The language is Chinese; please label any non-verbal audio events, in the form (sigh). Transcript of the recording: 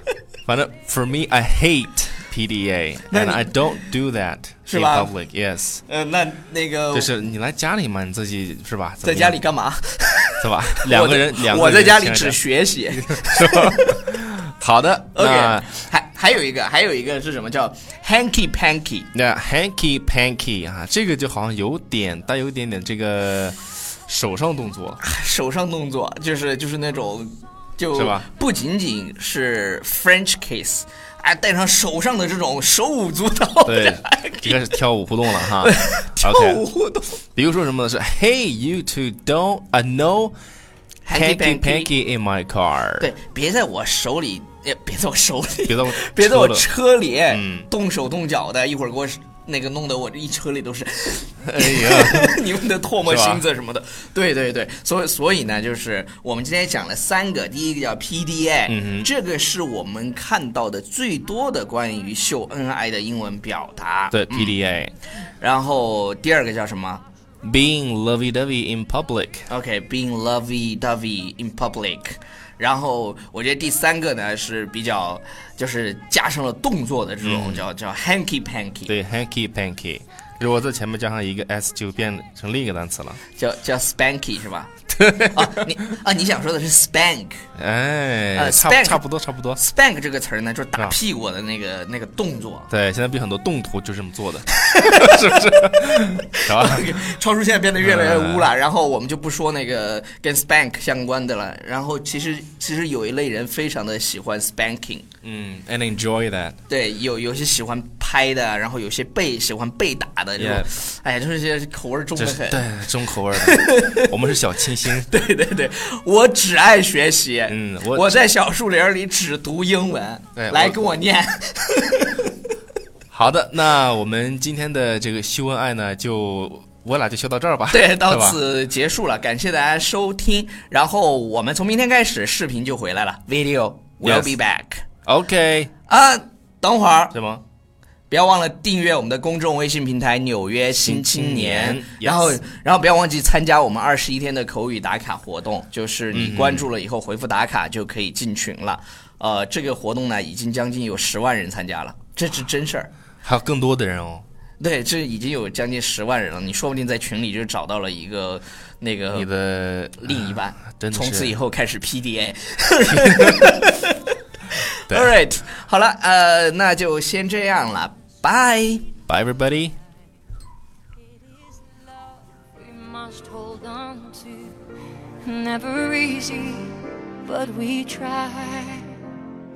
反正 For me, I hate PDA 那 and 你 I don't do that 是 in 吧 public. Yes，呃，那那个就是你来家里嘛，你自己是吧？怎在么家样里干嘛？是吧？两个人，两个人我在家里亲爱只的学 (laughs) 习。是吧？好的 OK，那还还有一个，还有一个是什么叫 hanky panky？那 hanky panky 啊，这个就好像有点带有一点点这个手上动作，手上动作就是就是那种就是吧不仅仅是 French kiss，还带上手上的这种手舞足蹈对 (laughs) 的，这个是跳舞互动了哈。 (laughs) 跳 OK，舞活动。比如说什么呢？是 Hey you two don't I know Hanky hanky panky panky in my car。对，别在我手里，也别在我手里，别在我 (laughs) 别在我车车里，嗯动手动脚的，一会儿给我那个弄得我这一车里都是 (laughs) 哎呀， (laughs) 你们的唾沫是吧星子什么的。对对对，所以所以呢，就是我们今天讲了三个，第一个叫 PDA，、这嗯个是我们看到的最多的关于秀恩爱的英文表达。对嗯 PDA。然后第二个叫什么 Being lovey-dovey in public， ？OK，being、lovey-dovey in public。然后我觉得第三个呢是比较，就是加上了动作的这种、叫叫 hanky panky，嗯对 hanky panky，如果在前面加上一个 s 就变成另一个单词了。叫叫 spanky 是吧？ (laughs) 啊，你啊你想说的是 spank。哎，呃差 spank 差不多差不多。 spank 这个词儿呢，就是打啊屁股的那个那个动作。 (laughs) 对，现在比很多动图就这么做的，是不是？ (laughs) 是啊吧？超叔现在变得越来越污呃了，然后我们就不说那个跟 spank 相关的了。然后其实其实有一类人非常的喜欢 spanking，嗯，and enjoy that。对，有有些喜欢拍的，然后有些被喜欢被打的这种 Yeah 哎呀，就是这些口味儿重这的是很。对重口味儿的，我们是小清新。 (laughs) 对对对，我只爱学习。嗯我我在小树林里只读英文。对来我跟我念。 (laughs) 好的，那我们今天的这个秀恩爱呢，就我俩就秀到这儿吧。 (laughs) 对，到是吧此结束了，感谢大家收听。然后我们从明天开始，视频就回来了，video will Yes be back。 OK，啊，等会儿是吗？不要忘了订阅我们的公众微信平台《纽约新青年》新青年然后 yes 然后不要忘记参加我们二十一天的口语打卡活动，就是嗯你关注了以后回复打卡就可以进群了。呃，这个活动呢已经将近有十万人参加了，这是真事儿。还有更多的人哦，对，这已经有将近十万人了，你说不定在群里就找到了一个那个你的啊另一半，真的从是此以后开始 PDA。对 All right，好了，呃，那就先这样了，拜。 Bye everybody。 It is love we must hold on to. Never easy, but we try.